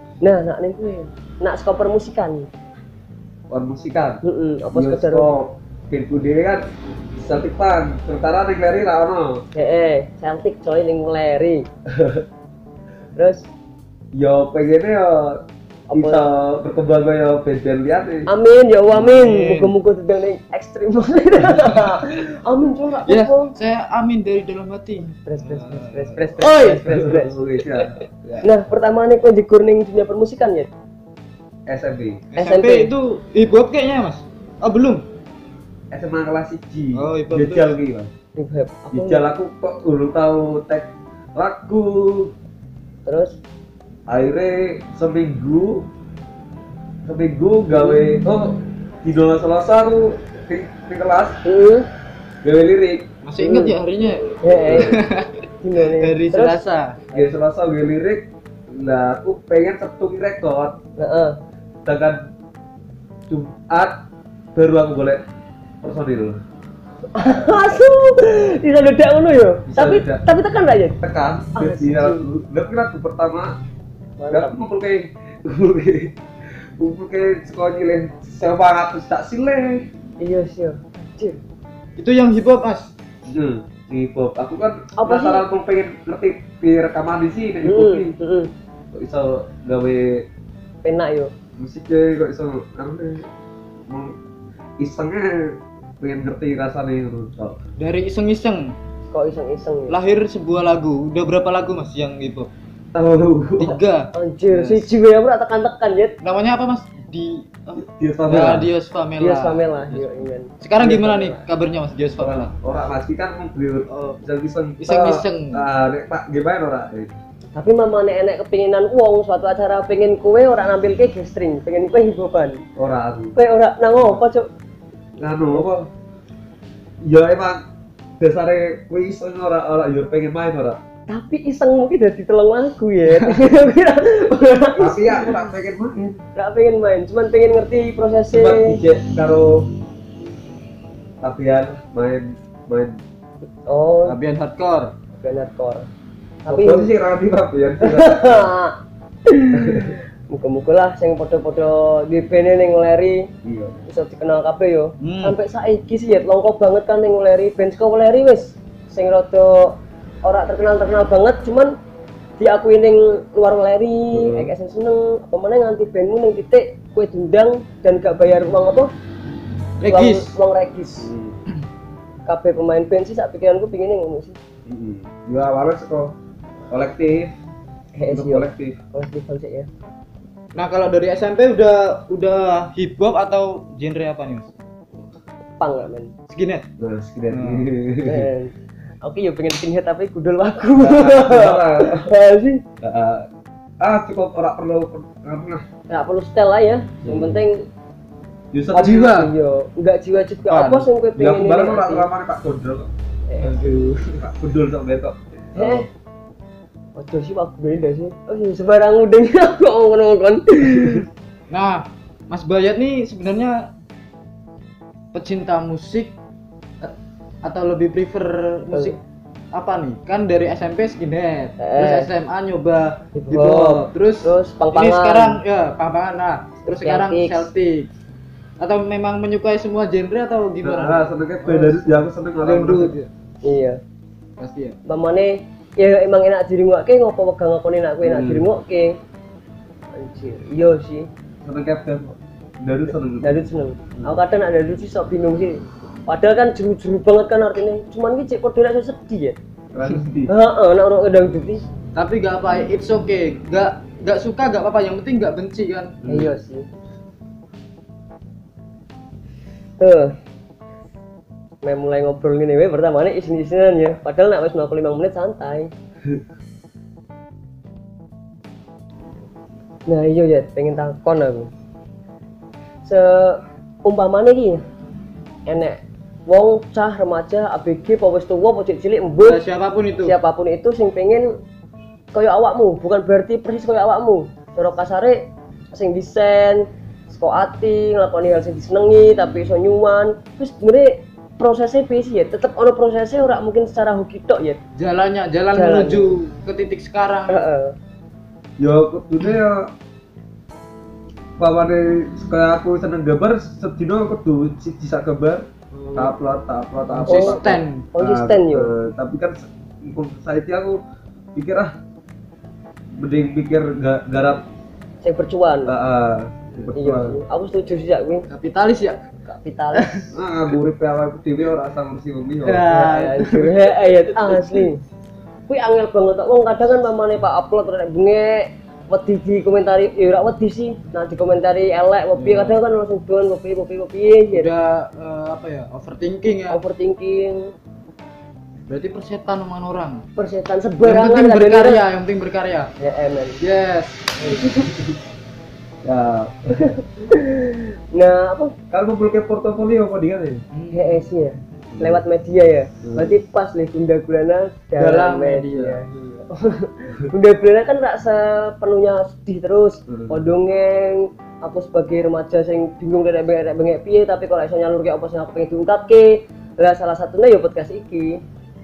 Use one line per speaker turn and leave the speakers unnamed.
nah nak neng kue nak saka permusikan
Kon musikan.
heeh apa
Iya,
sekedar
Bioskop. Filmku dhewe kan Celtic Pan, sementara ning Leri ra ono.
heeh Celtic coy ning leri terus
Yo pengennya yo
Apa?
bisa berkembang kaya band-band liyane.
amin ya Allah
Amin.
amin muga-muga dadi ning ekstrim amin coy rak
yes
apa
saya amin dari dalam hati
Pres, pres, pres,
Ah.
pres, pres, pres,
Oi!
pres, pres, pres.
Oke, siap. Ya.
Nah, pertama nih kau jegur ning dunia permusikan ya?
SMP.
SMP itu hip hop kayaknya mas oh belum
SMA kelas 1.
Oh, iya, betul.
Jajal ki, Mas.
Hip hop. Aku
Jajal aku kok urung tahu tek lagu.
terus
Akhirnya seminggu seminggu gawe oh di dolar Selasa aku di, di kelas
heeh.
gawe lirik.
masih ingat ya harinya
Ya, ya. Gimana? ya?
dari
Terus?
Selasa
Gawe Selasa gawe lirik. Lah aku pengen Sabtu ki rekod.
Heeh.
Sedangkan Jumat baru aku boleh personil
Asu. Bisa dedak ngono ya.
Bisa
Tapi
dedak.
tapi tekan ra ya?
tekan
Ah,
jadi
setuju.
lagu lagu lagu pertama Dan
Mantap.
ngumpul kayak ngumpul kayak ngumpul kayak sekolah nyileh sewa ratus tak sileh.
Iya sih. ya. Cih.
itu yang hip hop mas
Hmm, di pop. Aku kan
Apa
penasaran aku pengen ngerti di rekaman di sini di pop
Heeh.
ini.
heeh.
Kok bisa gawe
Mm, Penak yo.
musiknya, kok bisa karena mau isengnya pengen ngerti rasanya itu. Kok.
dari iseng-iseng
Kok iseng-iseng ya?
lahir sebuah lagu udah berapa lagu mas yang hip hop
Tahu.
tiga
Anjir, siji ya ora tekan-tekan ya.
namanya apa mas di apa?
Dios Pamela.
Dios Pamela.
Dios Pamela, iya. yo ingin.
Sekarang
Dios
gimana nih
Pamela.
kabarnya Mas Dios Pamela?
Orang pasti kan membeli bisa iseng.
Iseng-iseng.
Ah, nek Pak gimana ora?
Tapi mama nenek kepinginan uang suatu acara pengen kue orang nampil ke gestring, pengen kue hiburan.
Ora aku.
Kue orang nang apa cok?
Nganu apa? Ya emang dasare kuwi iseng ora ora yo pengen main ora.
Tapi iseng mungkin udah ditelung lagu ya. Kira-kira
Tapi aku tak pengen main.
Gak pengen main, cuman pengen ngerti
Cuma
prosesnya.
dijek karo tapian main main
Oh,
Tabian hardcore.
benar core. Tapi
tapi sih rapi tapian
muka-muka lah yang podo-podo di band ning Leri
iya
bisa dikenal kabeh yo.
Hmm.
Sampai saiki sih ya longko banget kan ning Leri band saka Leri wis sing rada ora terkenal-terkenal banget cuman diakui ning luar Leri,
Hmm.
hmm. ekesen seneng, apa meneh nganti bandmu ning titik kue dundang dan gak bayar uang apa?
Regis.
Uang, uang regis. kabeh pemain band sih sak pikiranku pinginnya ngono sih
Mm-mm. ya awalnya seko kolektif
KS Eh,
untuk
yo
kolektif
kolektif konsep ya
Nah, kalau dari SMP udah udah hip hop atau genre apa nih, Mas?
pang lah men
Skinhead.
nah sekian
Hmm.
Eh, aku ya pengen pinhead tapi gudul aku
Nah,
Nah, sih
eh, ah cukup ora perlu pernah Nah,
nggak perlu style lah ya yang
Hmm.
penting
user
yo nggak jiwa juga
Pan.
apa sih yang gue
ya
pengen
kemarin ora
ngerti?
ramane Pak Gondol kok.
Eh,
Aduh.
Pak Gondol sak betok Nah,
eh Ojo sih aku beda sih. Oh, iya, sembarang udeng aku ngomong ngomong.
Nah, Mas Bayat nih sebenarnya pecinta musik a- atau lebih prefer musik apa nih? Kan dari SMP
Eh.
skinhead, terus SMA nyoba
Hip
hip hop,
hop,
terus,
terus
ini
pang-pangan.
sekarang ya pang-pangan nah, terus
Terus
sekarang
Celtics.
Celtic. Atau memang menyukai semua genre atau
nah
gimana?
senengnya
Oh.
beda ya aku seneng orang
Dangdut
menang.
ya.
Iya.
Pasti ya.
Mamane ya emang enak dirimu ngopo ngopo pegang aku enak aku enak
Hmm.
dirimu oke. Anjir. Iya sih.
senengnya beda Dangdut seneng
Dadut seneng. Aku kadang nak dadut sih sok bingung sih. Padahal kan jeru-jeru banget kan artinya. Cuman ki cek kode rasa sedih ya.
keren sih
Heeh, nak orang kedang duti.
Tapi gak apa, it's okay. Gak gak suka gak apa-apa, yang penting gak benci kan.
Hmm.
Iya sih. Tuh. Nek mulai ngobrol gini, weh pertama nih isin-isinan ya. Padahal nak wis 95 menit santai. Nah iya ya, pengen takon aku. Seumpamane iki enek wong cah remaja ABG apa wis tuwa apa cilik cilik
Nah,
embus
siapapun itu.
siapapun itu sing pengen kaya awakmu bukan berarti persis kaya awakmu cara kasare sing desain seko ati nglakoni hal sing disenengi tapi iso nyuman terus sebenarnya prosesnya piye ya tetep ono prosesnya ora mungkin secara hoki tok ya
Jalannya, jalan
Jalannya.
menuju ke titik sekarang.
heeh
ya kudune ya pawane kaya aku seneng gambar sedina kudu siji sak gambar tak upload tak upload tak upload
Konsisten.
tak upload.
Hmm. Konsisten,
Nah,
yo.
eh, tapi kan se- mumpung saiki aku pikir ah mending pikir ga- garap ah,
sing bercuan
heeh
iya aku setuju sih ya kuwi
Kapitalis ya.
kapitalis
Nah, nganggur awake dhewe ora asal ngurusi wong liya.
Ya.
Ya, anjir.
iya,
Heeh, ya, asli kuwi angel banget tok wong kadang kan mamane Pak upload ora bengek wedi di komentari ya ora wedi sih nah di komentari elek kopi kadang kan langsung doan kopi kopi kopi ya
Hmm. Udah eh, apa ya? Overthinking
Oh.
ya.
overthinking
Berarti persetan omongan orang.
persetan
Yang
sebarangan
penting
kadang-kadang.
berkarya, yang penting berkarya.
ya emen
Yes.
Ya,
nah apa
kan ngumpulke portofolio apa dia nih?
Hmm.
GS ya lewat media ya berarti pas nih Bunda Gulana
Dalam
dalam
media.
media Bunda Gulana kan tak sepenuhnya sedih terus
Hmm.
podongeng aku sebagai remaja sing bingung dan bengek bengek piye tapi kalau iso nyalur kayak apa sing aku pengen diungkapke lah salah satunya ya podcast iki